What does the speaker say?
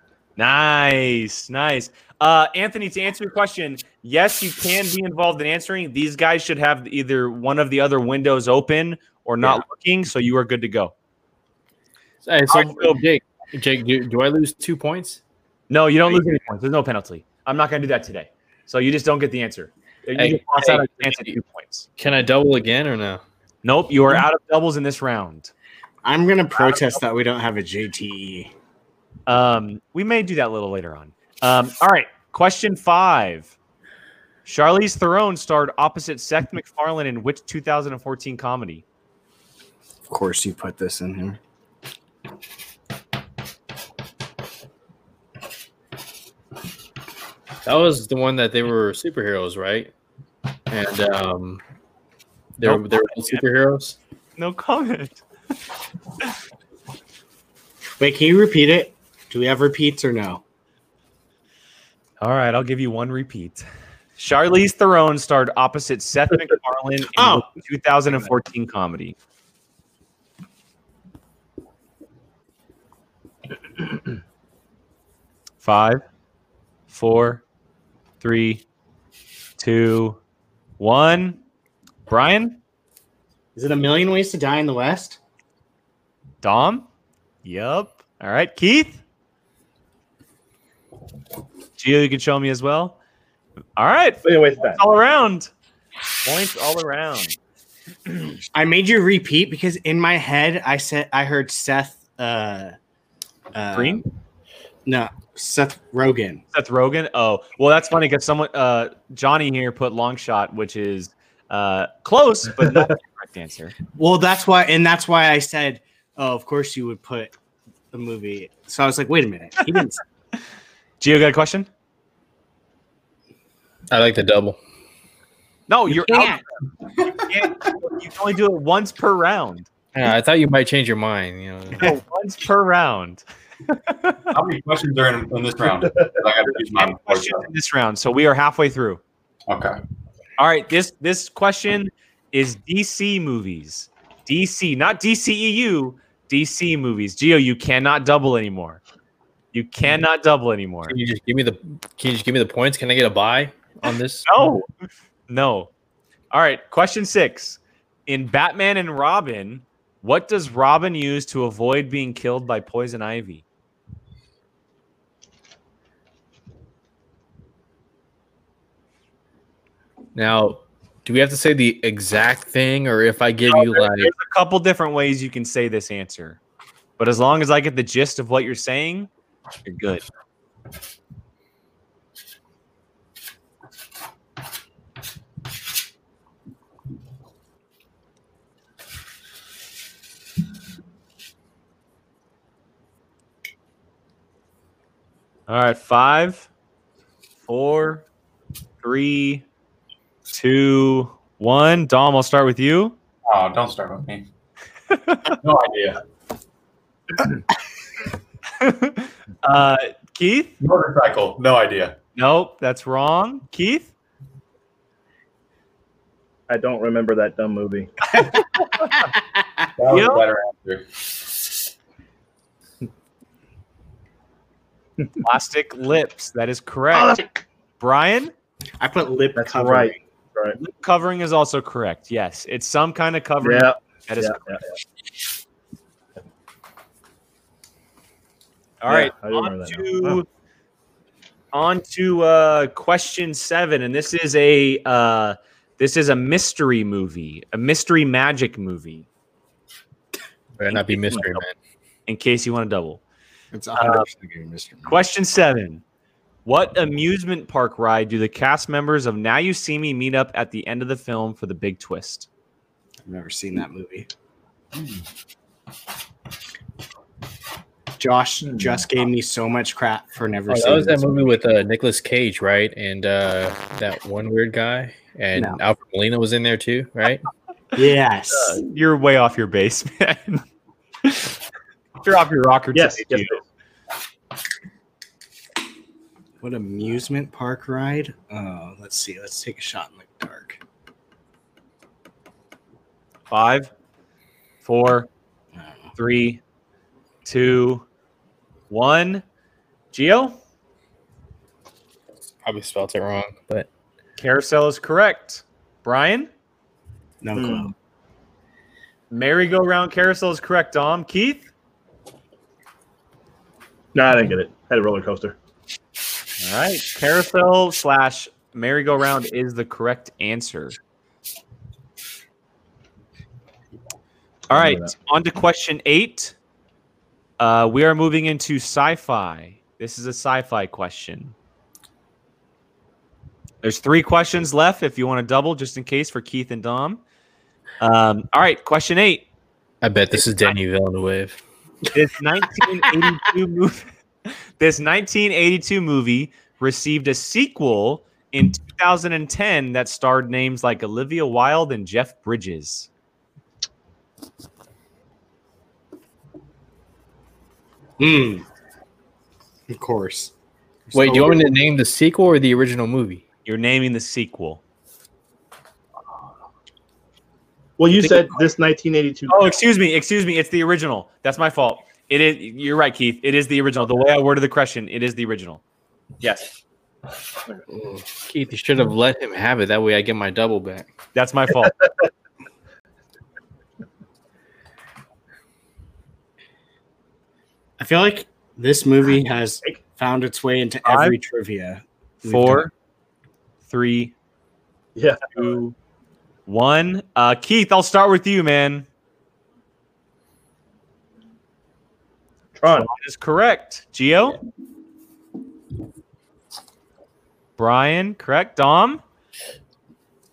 Nice. Nice. Uh, Anthony, to answer your question, yes, you can be involved in answering. These guys should have either one of the other windows open or not looking, so you are good to go. Hey, so All right, so- Jake, Jake, do, do I lose two points? No, you don't lose any points. There's no penalty. I'm not going to do that today. So you just don't get the answer. You Hey, just toss hey, out a chance two points. Can I double again or no? Nope, you are out of doubles in this round. I'm gonna protest that we don't have a JTE. Um, we may do that a little later on. Um, all right, question five. Charlize Theron starred opposite Seth MacFarlane in which 2014 comedy? Of course, you put this in here. That was the one that they were superheroes, right? And um, they were Nope. they were both superheroes. No comment. Wait, can you repeat it? Do we have repeats or no? All right, I'll give you one repeat. Charlize Theron starred opposite Seth MacFarlane in Oh. 2014 comedy. Five, four, three, two, one. Brian, Is it a million ways to die in the West? Dom. Yep. All right, Keith. Gio, you can show me as well. All right, But that. all around. Points all around. I made you repeat because in my head I said I heard Seth uh, uh Green, No, Seth Rogen. Seth Rogen. Oh, well, that's funny because someone, uh, Johnny here put long shot, which is uh, close, but not the correct answer. Well, that's why, and that's why I said, "Oh, of course you would put the movie." So I was like, "Wait a minute." He didn't. Gio, got a question? I like the double. No, You you're can't. out. You, can't. you can only do it once per round. Yeah, I thought you might change your mind. You know, No, once per round. How many questions are in, in this round? I got to use my Ten questions in this round, so we are halfway through. Okay. All right, this this question is DC movies. DC, not DCEU, DC movies. Geo, you cannot double anymore. You cannot double anymore. can you just give me the? Can you just give me the points? Can I get a buy on this? No, no. All right, question six. In Batman and Robin, what does Robin use to avoid being killed by poison ivy? Now, do we have to say the exact thing, or if I give you There- like? There's a couple different ways you can say this answer, but as long as I get the gist of what you're saying, you're good. All right, five, four, three, two, one. Dom, I'll start with you. Oh, don't start with me. no idea. uh, Keith? Motorcycle. No idea. Nope, that's wrong. Keith? I don't remember that dumb movie. That was Yep. a better answer. Plastic lips. That is correct. Brian? I put lip That's covering. right. Right. Lip covering is also correct. Yes, it's some kind of covering. Yeah. That is yeah, correct. yeah. All Yeah, right, on to now. on to uh, question seven, and this is a uh, this is a mystery movie, a mystery magic movie. Better not be mystery man. In case you want to double. It's 100 percent gonna be Mr. Man. Question seven: What amusement park ride do the cast members of Now You See Me meet up at the end of the film for the big twist? I've never seen that movie. Josh just gave me so much crap for never Oh, seeing that was that this movie with uh, Nicolas Cage, right? And uh, that one weird guy, and No. Alfred Molina was in there too, right? Yes. Uh, You're way off your base, man. You're off your rocker. Yes. today, yes. Gio. what amusement park ride? Oh, let's see. Let's take a shot in the dark. Five, four, I don't know. three, two, one. Geo, Probably spelled it wrong, but carousel is correct. Brian, No Hmm. clue. merry-go-round carousel is correct. Dom, Keith. No, I didn't get it. I Had a roller coaster. All right, carousel slash merry-go-round is the correct answer. All right, on to question eight. Uh, we are moving into sci-fi. This is a sci-fi question. There's three questions left. If you want to double, just in case for Keith and Dom. Um, all right, question eight. I bet this is Danny Villeneuve. This 1982 movie. This 1982 movie received a sequel in 2010 that starred names like Olivia Wilde and Jeff Bridges. Hmm. Of course. Wait, So- do you want me to name the sequel or the original movie? You're naming the sequel. Well, you said this 1982. Oh, excuse me, excuse me. It's the original. That's my fault. It is. You're right, Keith. It is the original. The way I worded the question, it is the original. Yes, Keith, you should have let him have it. That way I get my double back. that's my fault. I feel like this movie has found its way into Five, every trivia. Four, done. three, Yeah. two, one. Uh, Keith, I'll start with you, man. Tron. That is correct. Geo? Brian, correct. Dom?